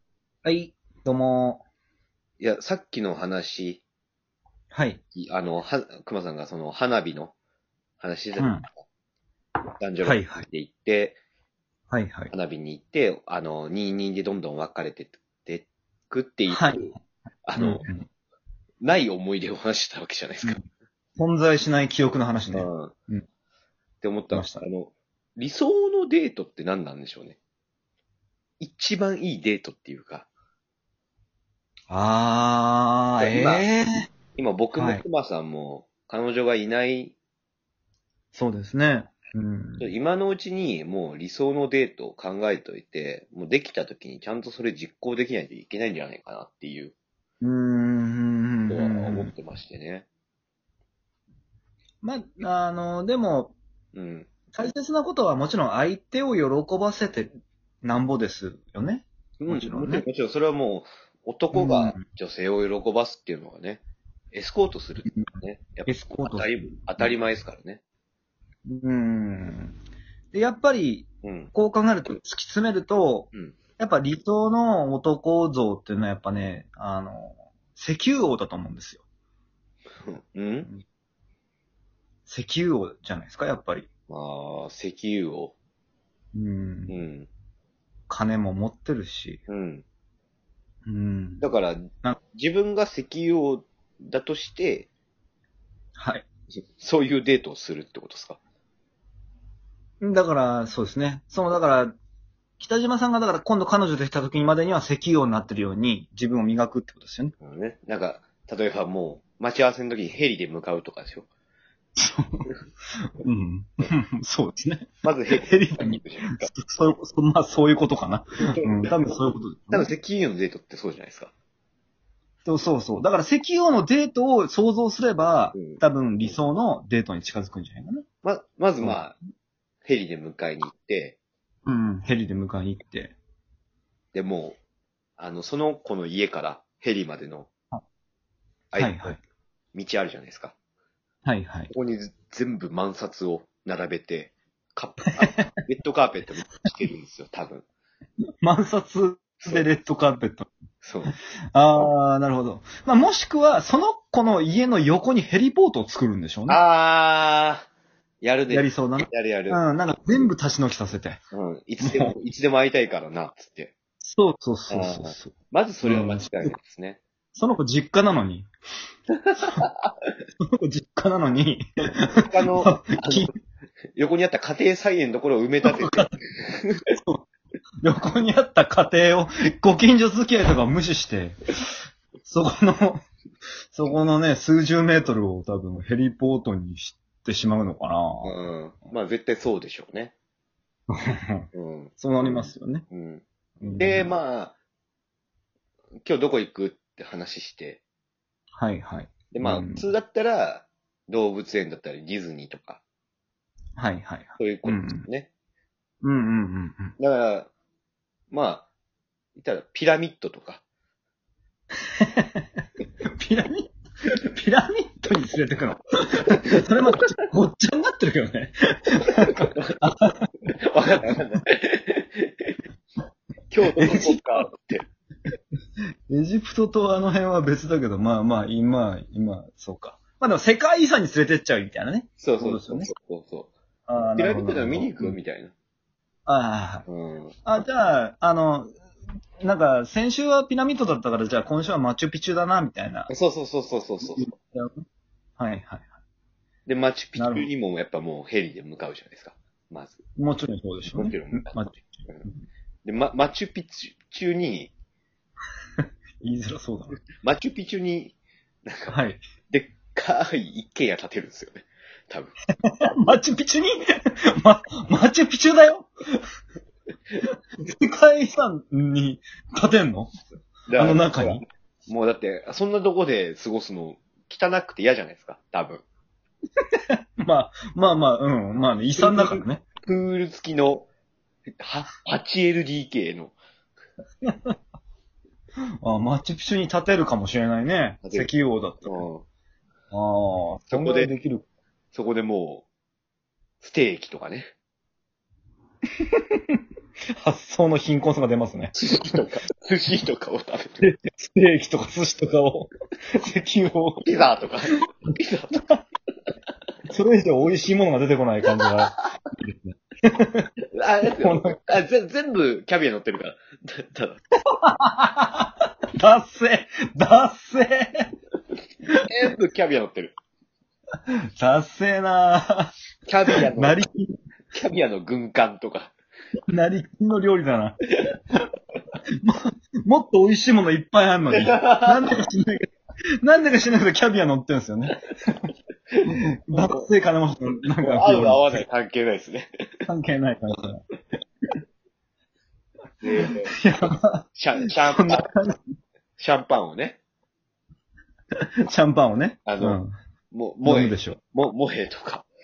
はい、どうも。いや、さっきの話、はい。あの、は、熊さんがその花火の話してた、うん男女はい6はい人で行って、はいはい。花火に行って、あの、2人でどんどん分かれてってくっていう、はいああの、の、うんない思い出を話してたわけじゃないですか。存在しない記憶の話ね。うんうんって思ったんまでしすたあの、理想のデートって何なんでしょうね。一番いいデートっていうか、あー、え今えー。今僕もはい熊さんも、彼女がいないそうですね。うん。今のうちにもう理想のデートを考えといて、もうできた時にちゃんとそれ実行できないといけないんじゃないかなっていううーんのは思ってましてね。まあ、あの、でも、うん。大切なことはもちろん相手を喜ばせてなんぼですよね。ももちちろろん、んもねちろんそれはもう男がうん女性を喜ばすっていうのはね、エスコートするっていうのはね、やっぱエスコー当トたすりる当たり前ですからね。うん。で、やっぱり、うん。こう考えると、突き詰めると、うんやっぱ理想の男像っていうのはやっぱね、あの、石油王だと思うんですよ。うん石油王じゃないですか、やっぱり。まあ、石油を。うんう。ん。金も持ってるし。うん。うん。だからな、自分が石油王だとして、はい。そういうデートをするってことですかだから、そうですね。その、だから、北島さんがだから今度彼女できた時にまでには石油王になってるように自分を磨くってことですよね。うんね。なんか、例えばもう、待ち合わせの時にヘリで向かうとかでしょ。うん。 そうですね。まずヘリ。ヘリにでしょ そ、そ、まあそういうことかな。うん。多分そういうことです、多分、石油のデートってそうじゃないですか。そうそうそう。だから石油王のデートを想像すれば、うん多分理想のデートに近づくんじゃないかな。ま、まずまあ、ヘリで迎えに行って、うん。ヘリで迎えに行って。で、もう、あの、その子の家からヘリまでの、あはいはい。道あるじゃないですか。はいはい こ。こに全部満札を並べて、カップ、あ レッドカーペットにしてるんですよ、多分。満札でレッドカーペット。 そう。あー、なるほど。まあ、もしくは、その子の家の横にヘリポートを作るんでしょうね。あー、やるね。やりそうだな。やるやる。うん、なんか全部立ち退きさせて。うん。いつでも、いつでも会いたいからな、つって。そうそうそうそうそう。まずそれは間違いないですね。その子実家なの に。その子実家なのに、他 の、あの金横にあった家庭菜園のところを埋め立 てて、横にあった家庭をご近所付き合いとか無視して、そこの、そこのね、数十メートルを多分ヘリポートにしてしまうのかな。うん。まあ絶対そうでしょう ね。うん。そうなりますよね。うん。で、あ。まあ、今日どこ行くって話して、はいはい。で、まあうん普通だったら、動物園だったりディズニーとか、はいはいはい。そういうことですよね。うんうんうんうん。だから、まあ、言ったらピラミッドと か、ピラミッド、 ピラミッドに連れてくの。 それもごっちゃになってるけどね。わかんないわか んない。京都の国かって。エジプトとあの辺は別だけど、まあまあ、今、今、そうか。まあでも世界遺産に連れてっちゃうみたいなね。そうそうそそううですそうそう。あピラミッドでも見に行くよよみたいな。あうん。あ、あ、じゃあ、あの、なんか、先週はピラミッドだったから、じゃあ今週はマチュピチュだな、みたいな。そうそうそうそうそうそう。はいはい。で、マチュピチュにもやっぱもうヘリで向かうじゃないですか。まず。もちろんそうでしょうね。もちろんマチュピチュで、ま、マチュピチュに、言いづらそうだな。マチュピチュに、なんか、はい。でっかい一軒家建てるんですよね。多分。 マチュピチュにま、マチュピチュだよ 世界遺産に建てんのあの中に。もうだって、そんなとこで過ごすの汚くて嫌じゃないですか。多分。まあ、まあまあ、うん、まあね、遺産だからね。プール付きの、は、8LDK の、あマチュピチュに建てるかもしれないね。建てる石油王だったら。ああ、うんそこでんぐらいできる。 そこでもう、ステーキとかね。発想の貧困さが出ますね。寿司とか、 寿司とかを食べる。ステーキとか寿司とかを、 石油を、ピザとか、ピザとか。それ以上美味しいものが出てこない感じが。 いいですねあ、だってあぜ全部キャビア乗ってるから。ただ、ダッセーダッセー全部キャビア乗ってる。ダッセーなキャビアーなの、りき、キャビアの軍艦とか。 なりきの料理だな。 ももっと美味しいものいっぱいある のに。なんでか知んないけど、なんでか知んないけどキャビア乗ってるんですよ ね。ダッセー金持ちの、なんか、合う合わない関係ないですね。関係ない感じ。いや、シャン、シャンパン、シャンパンをね、 シャンパンをね。あのも、うん、も飲むえで、しょ。も、もへとか。